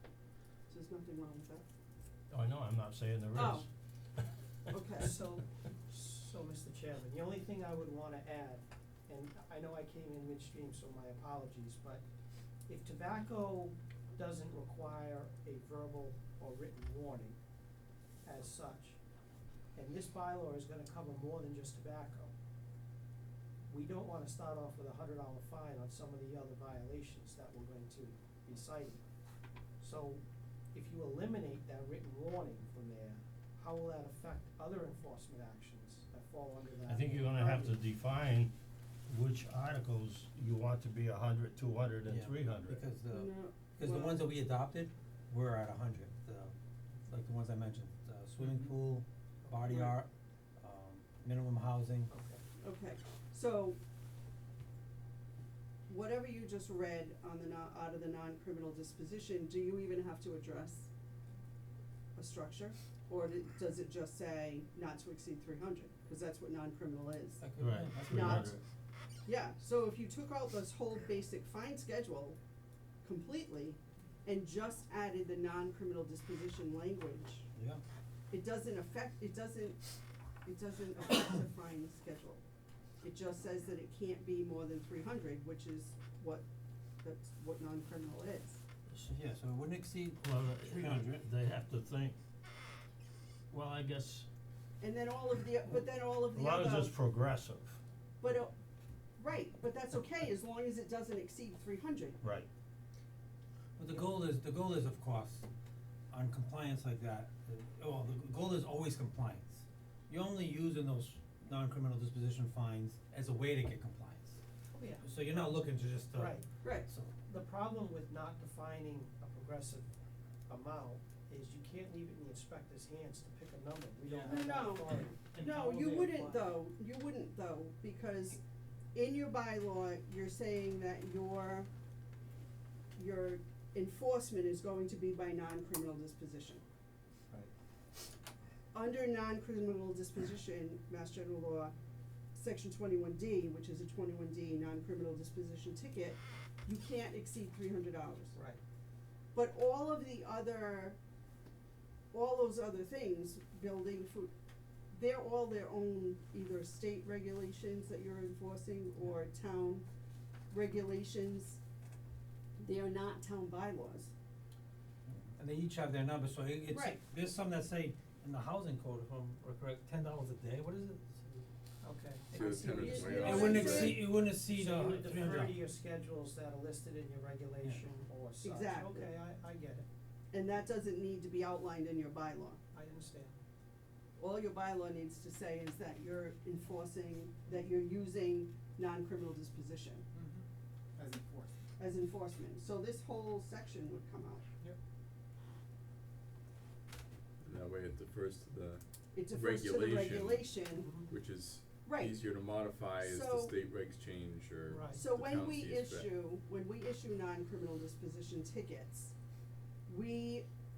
So There's nothing wrong with that. Oh, no, I'm not saying there Oh. is. Okay. so, so, Mr. Chairman, the only thing I would wanna add, and I know I came in midstream, so my apologies, but if tobacco doesn't require a verbal or written warning as such, and this bylaw is gonna cover more than just tobacco, we don't wanna start off with a hundred dollar fine on some of the other violations that we're going to be citing. So if you eliminate that written warning from there, how will that affect other enforcement actions that fall under that? I think you're gonna have to purview? define which articles you want to be a hundred, two hundred, and Yeah, three hundred. Because the, No, because the well- ones that we adopted were at a hundred, the, like the ones I mentioned, the swimming Mhm. pool, body Mm-hmm. Right. art, um, minimum housing. Okay. Okay, so whatever you just read on the non, out of the non-criminal disposition, do you even have to address a structure? Or d- does it just say not to exceed three hundred, cause that's what non-criminal is. That could- Right, yeah, that could three be Not- hundred. nice. Yeah, so if you took out this whole basic fine schedule completely and just added the non-criminal disposition language, Yeah, it doesn't affect, it doesn't, it doesn't affect the fine schedule. It just says that it can't be more than three hundred, which is what, that's what non-criminal is. So- yeah, so it wouldn't exceed, Well, uh, Three hundred. they have to think, well, I guess, And then all of the, but then all of as the long as other, it's progressive, but, uh, right, but that's okay, as long as it doesn't exceed three hundred. right, but the goal is, the goal is of course, on compliance like that, the, well, the goal is always compliance. You're only using those non-criminal disposition fines as a way to get compliance. Oh, yeah. So you're not looking to just, uh, Right. Right, so, The problem with not defining a progressive amount is you can't leave it in the inspector's hands to pick a number, we don't Yeah. have that No, authority. no, you wouldn't though, you wouldn't though, because in your bylaw, you're saying that your, your enforcement is going to be by non-criminal disposition. Right. under non-criminal disposition, Mass General Law, Section twenty-one D, which is a twenty-one D non-criminal disposition ticket, you can't exceed three hundred dollars. Right, But all of the other, all those other things, building, food, they're all their own either state regulations that you're enforcing or town regulations. They are not town bylaws. and they each have their number, so it, it's, Right. there's some that say in the housing code, if I'm correct, ten dollars a day, what is it? okay. So it's So you- $10 you- Yeah, It I wouldn't think so. exceed, it wouldn't exceed, uh, So you would three hundred. defer to your schedules that are listed in your regulation or such, Exactly. okay, I, I get it, And that doesn't need to be outlined in your bylaw. I understand. all your bylaw needs to say is that you're enforcing, that you're using non-criminal disposition Mm-hmm. As enforced. as enforcement, so this whole section would come out. Yep. And That way, at the first, the, It's a first to the Regulation. regulation, Mhm. which is right, easier to modify as the So- state regs change or Right. so the when town we sees fit. issue, when we issue non-criminal disposition tickets, we,